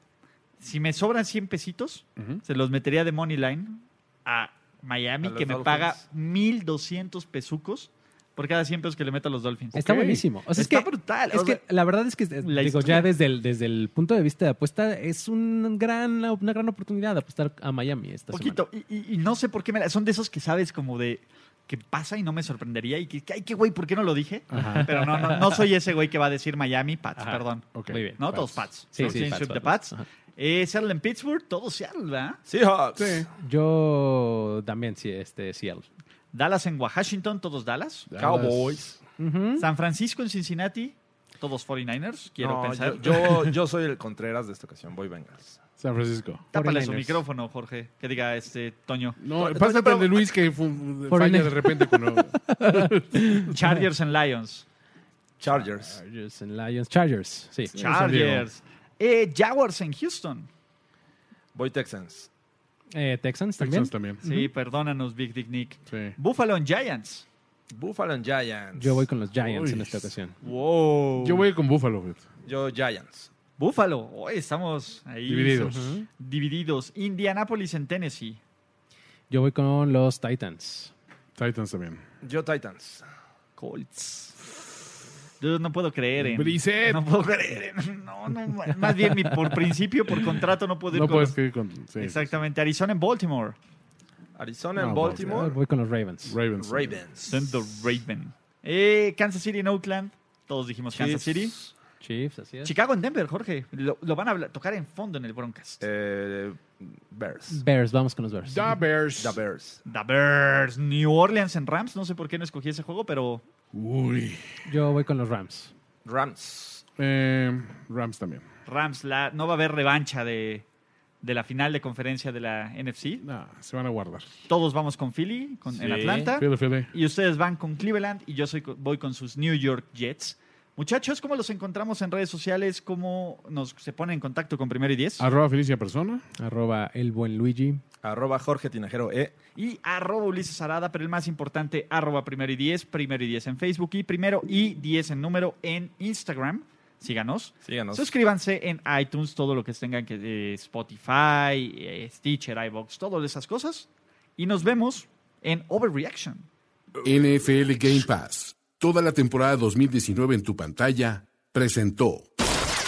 Si me sobran 100 pesitos, Ujú. se los metería de Money Line a Miami, A los que me Dolphins. paga 1.200 pesos por cada 100 pesos que le meto a los Dolphins. Está Ok. buenísimo. O sea, Está es que, brutal. Es O sea, que la verdad es que, eh, la digo, historia. ya desde el, desde el punto de vista de apuesta, es un gran, una gran oportunidad de apostar a Miami esta poquito. Y, y- y no sé por qué me la- Son de esos que sabes como de que pasa y no me sorprendería y que, que, ay, qué güey, ¿por qué no lo dije? Pero no, no, no soy ese güey que va a decir Miami, Pats, Ajá. perdón. Ok. Muy bien. No, Pats. todos Pats. Sí, ¿no? sí, Clean Pats, sweep de Pats, Pats. Pats. Eh, Seattle en Pittsburgh, todo Seattle, ¿verdad? Seahawks. Sí. semana. Yo también, sí, este, Seattle. Dallas en Washington, todos Dallas. Cowboys. Ujú. San Francisco en Cincinnati, todos 49ers, quiero No, pensar. Yo, yo, yo soy el Contreras de esta ocasión. Voy Bengals. San Francisco. Tápale su 49ers. micrófono, Jorge, que diga este Toño. No, Toño, pasa pero- el de Luis que fu- Por falla el- de repente cuando... Chargers en Lions. Chargers. Chargers and Lions. Chargers, sí. Chargers. Eh, Jaguars en Houston. Voy Texans. Eh, Texans también. Texans también. Sí, perdónanos, Big Dick Nick. Sí. Buffalo en Giants. Buffalo and Giants. Yo voy con los Giants Uy. en esta ocasión. Wow. Yo voy con Buffalo. fíjate. Yo Giants. Buffalo. Hoy estamos ahí. Divididos. Divididos. Indianapolis en Tennessee. Yo voy con los Titans. Titans también. Yo Titans. Colts. Yo no puedo creer en. Brissett. No puedo creer en. No, no. Más bien, mi- por principio, por contrato, no puedo ir No con puedes los- que ir con... sí. Exactamente. Arizona en Baltimore. Arizona en No, Baltimore. pues, Voy con los Ravens. Ravens. Ravens. Send the Raven. Eh, Kansas City en Oakland. Todos dijimos Kansas City. Chiefs. Chiefs, así es. Chicago en Denver, Jorge. Lo, lo van a habla- tocar en fondo en el Broncast. Eh, Bears. Bears, vamos con los Bears. Da Ah, Bears. The Bears. The Bears, New Orleans en Rams. No sé por qué no escogí ese juego, pero Uy. Yo voy con los Rams. Rams. Eh, Rams también. Rams la, no va a haber revancha de, de la final de conferencia de la NFC. Nah, se van a guardar. Todos vamos con Philly, con, en Sí. Atlanta. Fede, Fede. Y ustedes van con Cleveland y yo soy, co- voy con sus New York Jets. Muchachos, ¿cómo los encontramos en redes sociales? ¿Cómo nos se ponen en contacto con Primero y Diez? Arroba Felicia Persona. Arroba el buen Luigi. Arroba Jorge Tinajero E. y arroba Ulises Arada, pero el más importante, arroba primero y diez, primero y diez en Facebook y primero y diez en número en Instagram. Síganos. Síganos. Suscríbanse en iTunes, todo lo que tengan que eh, Spotify, eh, Stitcher, iBox, todas esas cosas. Y nos vemos en Overreaction. NFL Game Pass. Toda la temporada 2019 en tu pantalla presentó.